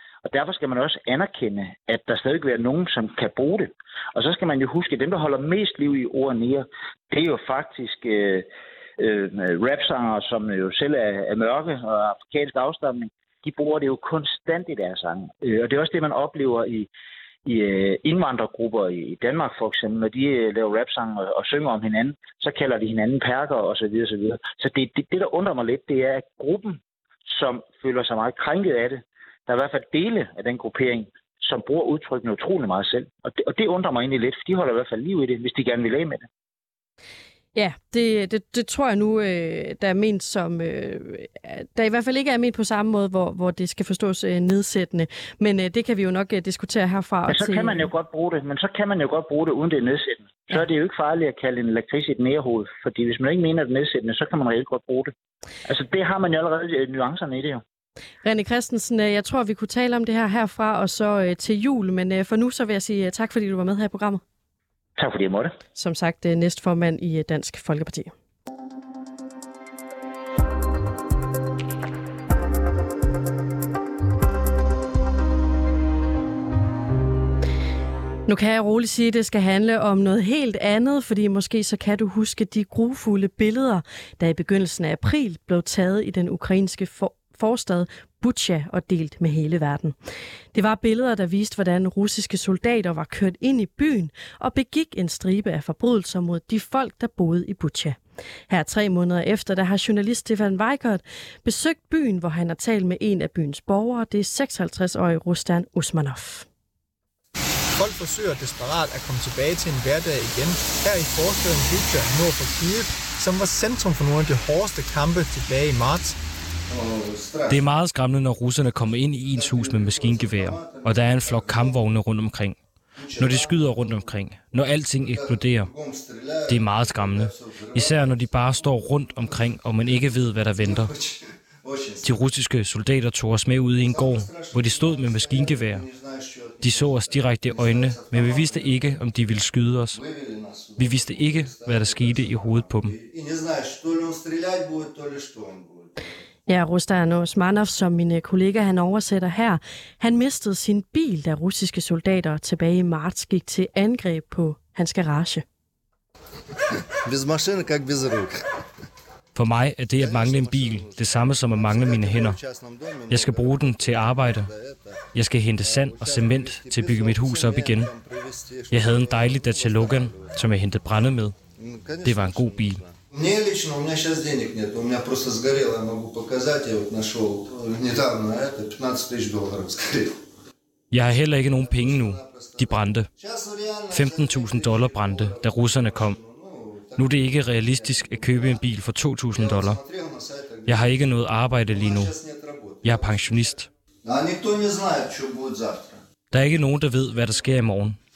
Og derfor skal man også anerkende, at der stadig vil være nogen, som kan bruge det. Og så skal man jo huske, at dem, der holder mest liv i ordet nære, det er jo faktisk øh, øh, rapsanger, som jo selv er, er mørke og afrikansk afstamning. De bruger det jo konstant i deres sange. Øh, og det er også det, man oplever i, i øh, indvandrergrupper i Danmark for eksempel, når de øh, laver rapsange og, og synger om hinanden, så kalder de hinanden perker og så videre, så videre. Så det, det, det, der undrer mig lidt, det er, at gruppen, som føler sig meget krænket af det, der er i hvert fald dele af den gruppering, som bruger udtrykkene utrolig meget selv. Og det, og det undrer mig egentlig lidt, for de holder i hvert fald liv i det, hvis de gerne vil af med det. Ja, det, det, det tror jeg nu, øh, der er ment som... Øh, der i hvert fald ikke er ment på samme måde, hvor, hvor det skal forstås øh, nedsættende. Men øh, det kan vi jo nok øh, diskutere herfra. Men så til... kan man jo godt bruge det, men så kan man jo godt bruge det, uden det er nedsættende. Så ja. er det jo ikke farligt at kalde en lakrids et nærhoved, fordi hvis man ikke mener det nedsættende, så kan man reelt godt bruge det. Altså det har man jo allerede øh, nuancerne i det jo. René Christensen, øh, jeg tror, vi kunne tale om det her herfra og så øh, til jul, men øh, for nu så vil jeg sige tak, fordi du var med her i programmet. Tak fordi jeg måtte. Som sagt, næstformand i Dansk Folkeparti. Nu kan jeg roligt sige, at det skal handle om noget helt andet, fordi måske så kan du huske de grufulde billeder, der i begyndelsen af april blev taget i den ukrainske for forstad Butcha og delt med hele verden. Det var billeder, der viste, hvordan russiske soldater var kørt ind i byen og begik en stribe af forbrydelser mod de folk, der boede i Butcha. Her tre måneder efter, der har journalist Stefan Weikert besøgt byen, hvor han har talt med en af byens borgere, det er 56-årige Rustan Usmanov. Folk forsøger desperat at komme tilbage til en hverdag igen, her i forstaden Butcha nord for Kiev, som var centrum for nogle af de hårdeste kampe tilbage i marts det er meget skræmmende, når russerne kommer ind i ens hus med maskingevær, og der er en flok kampvogne rundt omkring. Når de skyder rundt omkring, når alting eksploderer. Det er meget skræmmende. Især når de bare står rundt omkring, og man ikke ved, hvad der venter. De russiske soldater tog os med ud i en gård, hvor de stod med maskingevær. De så os direkte i øjnene, men vi vidste ikke, om de ville skyde os. Vi vidste ikke, hvad der skete i hovedet på dem. Ja, Rustan Osmanov, som min øh, kollega han oversætter her, han mistede sin bil, da russiske soldater tilbage i marts gik til angreb på hans garage. Без машины, как без. For mig er det at mangle en bil det samme som at mangle mine hænder. Jeg skal bruge den til arbejde. Jeg skal hente sand og cement til at bygge mit hus op igen. Jeg havde en dejlig Dacia Logan, som jeg hentede brænde med. Det var en god bil. Мне лично, у меня сейчас денег нет, у меня просто сгорело, я могу показать, я вот нашел э, недавно, это 15 тысяч долларов сгорело. Jeg har heller ikke nogen penge nu. De brændte. 15.000 dollar brændte, da russerne kom. Nu er det ikke realistisk at købe en bil for 2.000 dollar. Jeg har ikke noget arbejde lige nu. Jeg er pensionist. Der er ikke nogen, der ved, hvad der sker i morgen.